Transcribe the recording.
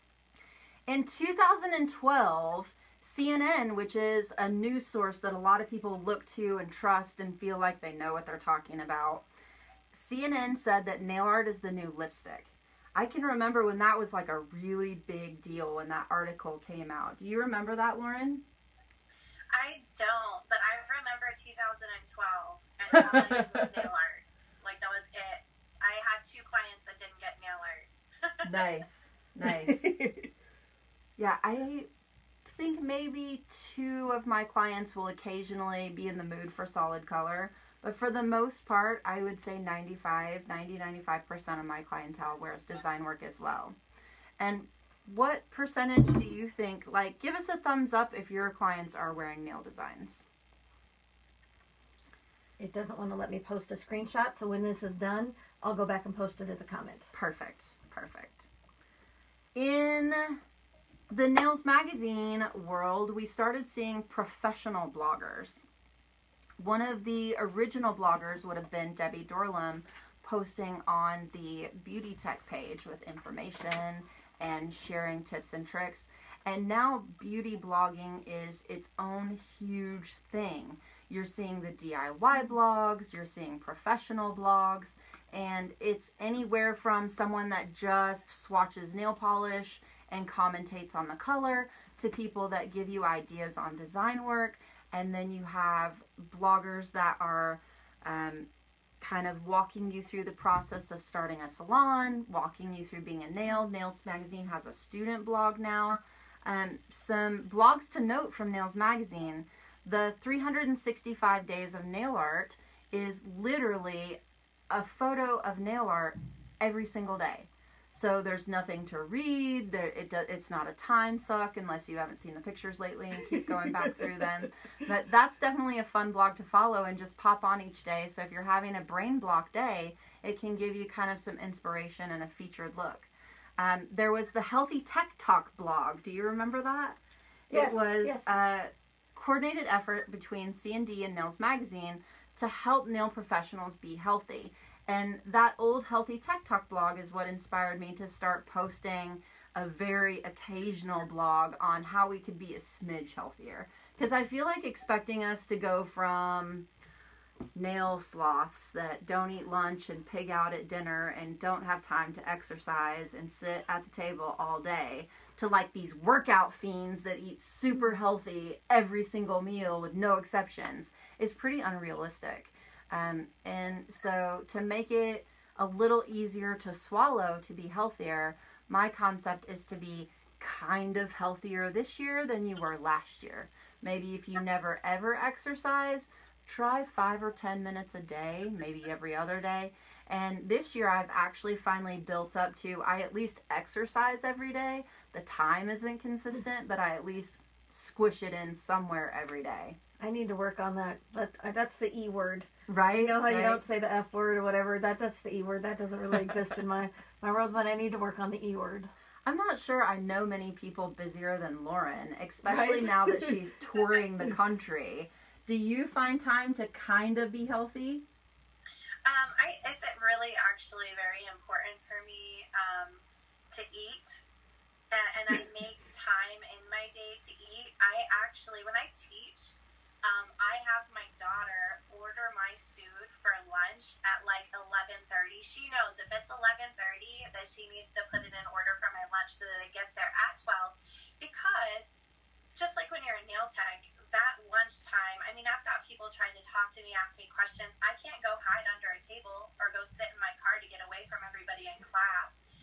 In 2012, CNN, which is a news source that a lot of people look to and trust and feel like they know what they're talking about, CNN said that nail art is the new lipstick. I can remember when that was like a really big deal when that article came out. Do you remember that, Lauren? I don't, but I remember 2012 and nail art. Like that was it. I had two clients that didn't get nail art. Nice, nice. yeah, I think maybe two of my clients will occasionally be in the mood for solid color. But for the most part, I would say 95, 90, 95% of my clientele wears design work as well. And what percentage do you think, like, give us a thumbs up if your clients are wearing nail designs? It doesn't want to let me post a screenshot, so when this is done, I'll go back and post it as a comment. Perfect, perfect. In the Nails Magazine world, we started seeing professional bloggers. One of the original bloggers would have been Debbie Doerrlamm posting on the beauty tech page with information and sharing tips and tricks. And now beauty blogging is its own huge thing. You're seeing the DIY blogs, you're seeing professional blogs, and it's anywhere from someone that just swatches nail polish and commentates on the color to people that give you ideas on design work and then you have bloggers that are um, kind of walking you through the process of starting a salon, walking you through being a nail. Nails Magazine has a student blog now. Um, some blogs to note from Nails Magazine. The 365 Days of Nail Art is literally a photo of nail art every single day. So there's nothing to read. There, it do, it's not a time suck unless you haven't seen the pictures lately and keep going back through them. But that's definitely a fun blog to follow and just pop on each day. So if you're having a brain block day, it can give you kind of some inspiration and a featured look. Um, there was the Healthy Tech Talk blog. Do you remember that? Yes, it was yes. a coordinated effort between CND and Nails Magazine to help nail professionals be healthy. And that old Healthy Tech Talk blog is what inspired me to start posting a very occasional blog on how we could be a smidge healthier. Because I feel like expecting us to go from nail sloths that don't eat lunch and pig out at dinner and don't have time to exercise and sit at the table all day to like these workout fiends that eat super healthy every single meal with no exceptions is pretty unrealistic. Um, and so to make it a little easier to swallow to be healthier, my concept is to be kind of healthier this year than you were last year. Maybe if you never ever exercise, try five or ten minutes a day, maybe every other day. And this year I've actually finally built up to I at least exercise every day. The time isn't consistent, but I at least squish it in somewhere every day. I need to work on that. But uh, that's the E word. Right? You know how you don't say the F word or whatever. That that's the E word. That doesn't really exist in my my world. But I need to work on the E word. I'm not sure I know many people busier than Lauren, especially Right. now that she's touring the country. Do you find time to kind of be healthy? Um, I, it's really actually very important for me um, to eat, and, and I make time in my day to eat. I actually, when I teach, um, I have my daughter order my food for lunch at like eleven thirty. She knows if it's eleven thirty that she needs to put it in order for my lunch so that it gets there at twelve, because just like when you're a nail tech, that lunchtime, I mean, I've got people trying to talk to me, ask me questions. I can't go hide under a table or go sit in my car to get away from everybody in class.